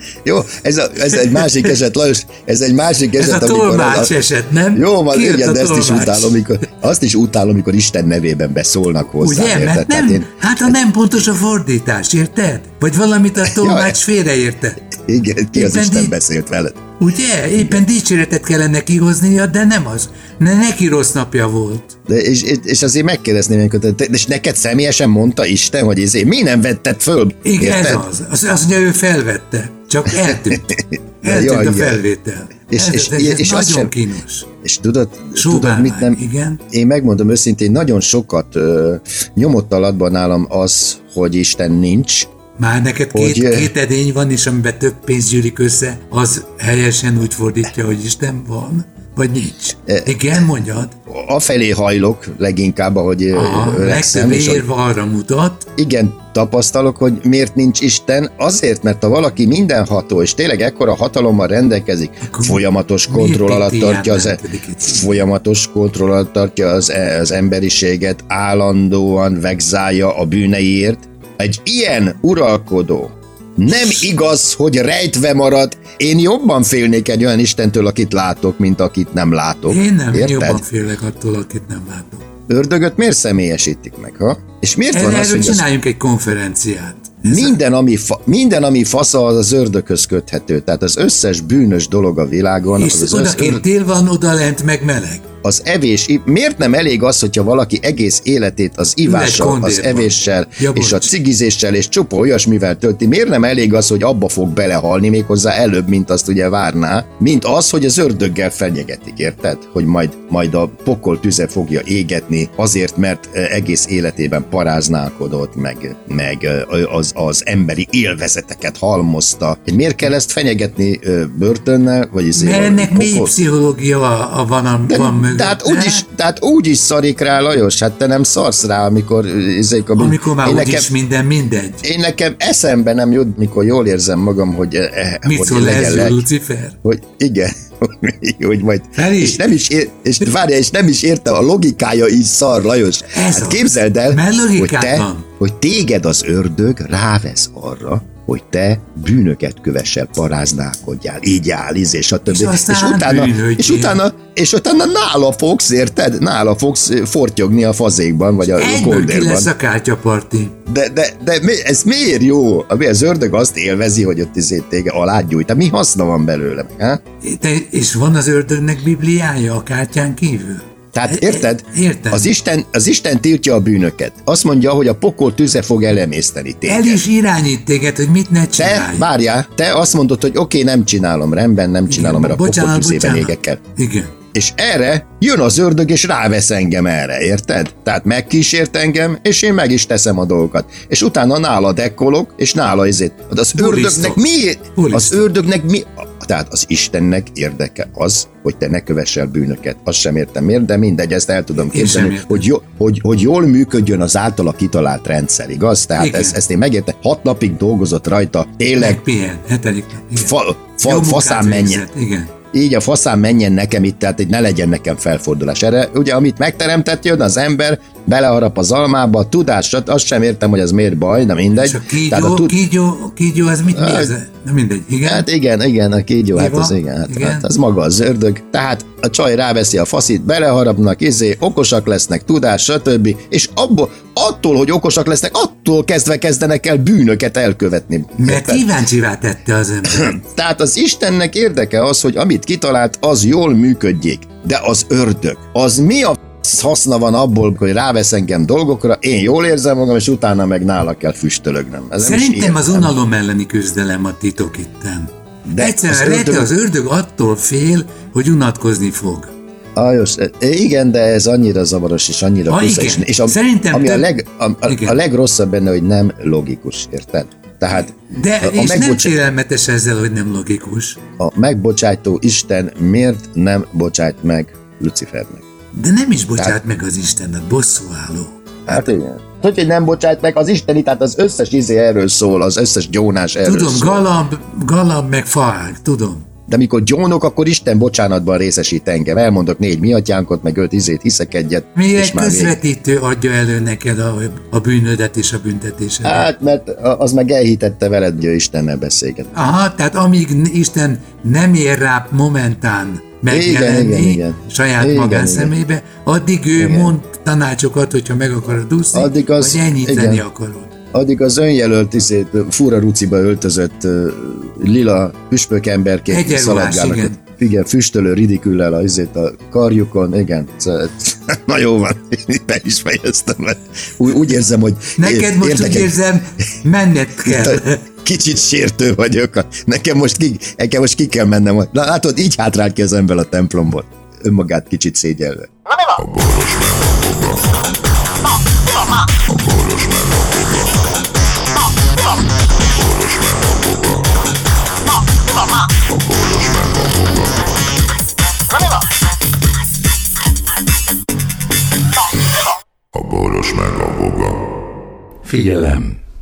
Jó, ez, a, ez egy másik eset, Lajos, ez egy másik Ez eset, a tolmács amikor... eset, nem? Jó, van, Kijött igen, a de ezt is tolmács. utálom, amikor, azt is utálom, amikor Isten nevében beszólnak hozzá. Ugye, mert nem, Tehát én, hát a nem pontos a fordítás, érted? Vagy valamit a tolmács félreértett. igen, ki az Éppen Isten így- beszélt veled? Ugye? Éppen dicséretet kellene kihoznia, de nem az. Ne, neki rossz napja volt. De és, és- és azért megkérdezném, amikor te, te- és neked személyesen mondta Isten, hogy ezért mi nem vetted föl? Igen, ez Érted? az. Azt, azt mondja, ő felvette. Csak eltűnt. Eltűnt Jaj, a igen. felvétel. És- És, ez, és- ez, ez és azt nagyon sem- kínos. És tudod, tudod Sóbálvány, mit nem... igen. Én megmondom őszintén, nagyon sokat ö, nyomott alatban nálam az, hogy Isten nincs, Már neked Hogy, két, eh, két edény van, és amiben több pénz gyűlik össze, az helyesen úgy fordítja, hogy Isten van, vagy nincs. E- Igen, mondjad. afelé hajlok leginkább, ahogy ö, A legtöbb öregszem, és hogy érve arra mutat, igen, tapasztalok, hogy miért nincs Isten, azért, mert ha valaki mindenható, és tényleg ekkora hatalommal rendelkezik, Akkor folyamatos miért kontroll alatt Biblián tartja az, e- nem tudik itt? folyamatos kontroll alatt tartja az, e- az emberiséget, állandóan vegzálja a bűneiért. Egy ilyen uralkodó nem igaz, hogy rejtve marad. Én jobban félnék egy olyan Istentől, akit látok, mint akit nem látok. én nem Érted? jobban félek attól, akit nem látom. Ördögöt miért személyesítik meg, ha? És miért Erről van az, hogy az csináljunk egy konferenciát. minden, ami fa, minden, ami fasza, az az ördökhöz köthető. Tehát az összes bűnös dolog a világon, az, És az, össz, odakint tél van, oda lent meg meleg. az evés. í- Miért nem elég az, hogyha valaki egész életét az ivással, az kondérban. evéssel Ja, és a bocs. cigizéssel és csupa olyasmivel tölti? Miért nem elég az, hogy abba fog belehalni méghozzá előbb, mint azt ugye várná, mint az, hogy az ördöggel fenyegetik, érted? Hogy majd, majd a pokol tüze fogja égetni azért, mert eh, egész életében paráználkodott, meg, meg eh, az, az emberi élvezeteket halmozta. Miért kell ezt fenyegetni eh, börtönnel, vagy izé- Mert ennek mély pokol- hát pszichologia a, a van, a, van mögött. tehát úgyis, tehát úgyis szarik rá, Lajos, hát te nem szarsz rá, amikor izék a bűn. Amikor már én, úgyis nekem, minden mindegy. én nekem eszembe nem jut, mikor jól érzem magam, hogy, eh, eh, Mit hogy szól ez, legelek, Lucifer? hogy igen, hogy majd, Feri! és nem is, ér, és várja, és nem is értem, a logikája így szar, Lajos. Ez hát az. képzeld el, Mert hogy logikát te, van. hogy téged az ördög rávesz arra, hogy te bűnöket kövesel, paráználkodjál, így áll, íz, és a többi. És aztán utána, bűnhődjél. és utána, és utána nála fogsz, érted? Nála fogsz ö, fortyogni a fazékban, vagy a Egyből ki kondérban. lesz a kártyaparti. De, de, de mi, ez miért jó? Ami az ördög azt élvezi, hogy ott izét téged alágyújt. Hát Mi haszna van belőle? hát? Ha? De, és van az ördögnek bibliája a kártyán kívül? Tehát érted? Értem. Az Isten, az Isten tiltja a bűnöket. Azt mondja, hogy a pokol tüze fog elemészteni téged. El is irányít téged, hogy mit ne Te, csinálj. várjál, te azt mondod, hogy oké, nem csinálom, rendben, nem csinálom, mert a pokol tüzében égek el. Igen. És erre jön az ördög, és rávesz engem erre, érted? Tehát megkísért engem, és én meg is teszem a dolgokat. És utána nála dekkolok, és nála ezért. Hát Az ördögnek Bulisztok. mi? Az Bulisztok. ördögnek mi? Tehát az Istennek érdeke az, hogy te ne kövessel bűnöket. Azt sem értem miért, de mindegy, ezt el tudom sem képzelni, értem. hogy, jó, hogy, hogy jól működjön az általa kitalált rendszer, igaz? Tehát Igen. ezt, ezt én megértem. Hat napig dolgozott rajta, tényleg Megpihen. Hetedik. nap, igen. fa, Jó fa, munkát faszán menjen, végzett, Igen. így a faszán menjen nekem itt, tehát így ne legyen nekem felfordulás. Erre ugye, amit megteremtett, jön az ember, beleharap az almába, a tudásat, azt sem értem, hogy ez miért baj, na mindegy. És a a kígyó, tud- kígyó, kígyó, ez mit mi ez? Na mindegy, igen. Hát igen, igen, a kígyó, hát Éva, az igen, hát, igen. hát az maga az ördög. Tehát a csaj ráveszi a faszit, beleharapnak, izé, okosak lesznek, tudás, stb. És abból, attól, hogy okosak lesznek, attól kezdve kezdenek el bűnöket elkövetni. Mert Érted? kíváncsivá tette az ember. Tehát az Istennek érdeke az, hogy amit kitalált, az jól működjék. De az ördög, az mi a f- haszna van abból, hogy rávesz engem dolgokra, én jól érzem magam, és utána meg nála kell füstölögnöm. Ez nem is Szerintem az értem. unalom elleni küzdelem a titok itten. De De az Egyszerűen az ördög... ördög- az ördög attól fél, hogy unatkozni fog. Ajos, e, igen, de ez annyira zavaros, és annyira Ha, kusza, és, igen. és a, Szerintem ami a, több- leg, a, a, Igen. a legrosszabb benne, hogy nem logikus, érted? Tehát De a, és nem megbocsa- félelmetes ezzel, hogy nem logikus. a megbocsájtó Isten miért nem bocsájt meg Lucifernek? De nem is bocsát meg az Istenet, bosszúálló. Hát igen. Hogy, hogy nem bocsát meg, az Isteni, tehát az összes izé erről szól, az összes gyónás erről Tudom, szól. galamb, galamb meg faág, tudom. De mikor gyónok, akkor Isten bocsánatban részesít engem. Elmondok négy miatyánkot, meg öt izét, hiszek egyet, Mi és egy már vége. közvetítő adja elő neked a, a bűnödet és a büntetésedet. Hát, mert a- az meg elhitette veled, hogy ő Istennel beszélget. Aha, tehát amíg n- Isten nem ér rá momentán megjelenni Igen, igen, igen. saját Igen, magánszemébe, addig ő mond tanácsokat, hogyha meg akarod úszni, Addig az- vagy enyhíteni igen. akarod. Addig az önjelölt izét, fura ruciba öltözött ö, lila püspök emberként Egyenruhás, szaladgálnak. igen. ott. Igen, füstölő ridiküllel a, izét a karjukon, igen. Szóval- Na jó van, be is fejeztem. mert Úgy, úgy érzem, hogy Neked most érdekel- úgy érzem, menned kell. Kicsit sértő vagyok. Nekem most ki, nekem most ki kell mennem. Na, Látod, így hátrált ki az ember a templomból. Önmagát kicsit szégyelve. A boros meg a boga. Figyelem!